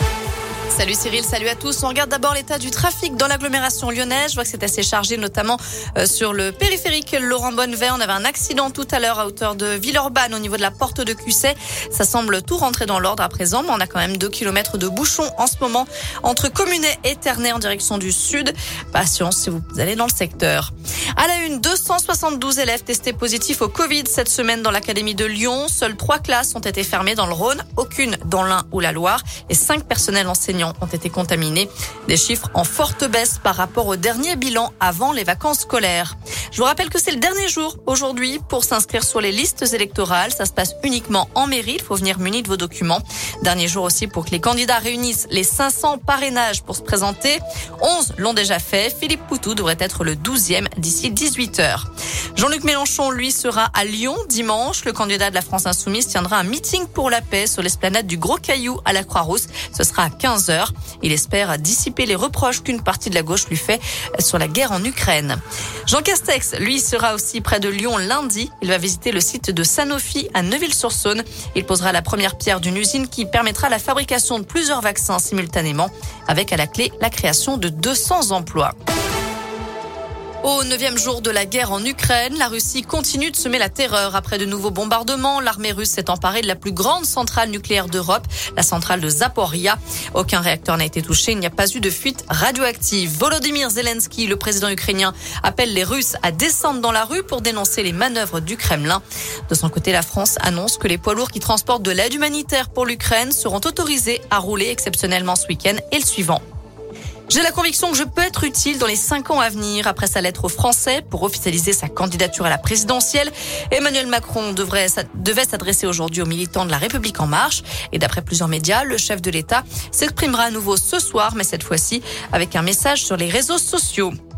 Salut Cyril, salut à tous. On regarde d'abord l'état du trafic dans l'agglomération lyonnaise. Je vois que c'est assez chargé, notamment euh, sur le périphérique Laurent Bonnevet. On avait un accident tout à l'heure à hauteur de Villeurbanne au niveau de la porte de Cusset. Ça semble tout rentrer dans l'ordre à présent, mais on a quand même deux kilomètres de bouchons en ce moment entre Communet et Ternay en direction du sud. Patience si vous allez dans le secteur. À la une, 272 élèves testés positifs au Covid cette semaine dans l'académie de Lyon. Seules trois classes ont été fermées dans le Rhône, aucune dans l'Ain ou la Loire et cinq personnels enseignants ont été contaminés. Des chiffres en forte baisse par rapport au dernier bilan avant les vacances scolaires. Je vous rappelle que c'est le dernier jour aujourd'hui pour s'inscrire sur les listes électorales. Ça se passe uniquement en mairie. Il faut venir muni de vos documents. Dernier jour aussi pour que les candidats réunissent les 500 parrainages pour se présenter. 11 l'ont déjà fait. Philippe Poutou devrait être le 12e d'ici 18 heures. Jean-Luc Mélenchon, lui, sera à Lyon dimanche. Le candidat de la France Insoumise tiendra un meeting pour la paix sur l'esplanade du Gros Caillou à la Croix-Rousse. Ce sera à 15 heures. Il espère dissiper les reproches qu'une partie de la gauche lui fait sur la guerre en Ukraine. Jean Castex, lui, sera aussi près de Lyon lundi. Il va visiter le site de Sanofi à Neuville-sur-Saône. Il posera la première pierre d'une usine qui permettra la fabrication de plusieurs vaccins simultanément, avec à la clé la création de 200 emplois. Au neuvième jour de la guerre en Ukraine, la Russie continue de semer la terreur. Après de nouveaux bombardements, l'armée russe s'est emparée de la plus grande centrale nucléaire d'Europe, la centrale de Zaporia. Aucun réacteur n'a été touché, il n'y a pas eu de fuite radioactive. Volodymyr Zelensky, le président ukrainien, appelle les Russes à descendre dans la rue pour dénoncer les manœuvres du Kremlin. De son côté, la France annonce que les poids lourds qui transportent de l'aide humanitaire pour l'Ukraine seront autorisés à rouler exceptionnellement ce week-end et le suivant. J'ai la conviction que je peux être utile dans les cinq ans à venir. Après sa lettre aux Français pour officialiser sa candidature à la présidentielle, Emmanuel Macron devait s'adresser aujourd'hui aux militants de la République en marche. Et d'après plusieurs médias, le chef de l'État s'exprimera à nouveau ce soir, mais cette fois-ci avec un message sur les réseaux sociaux.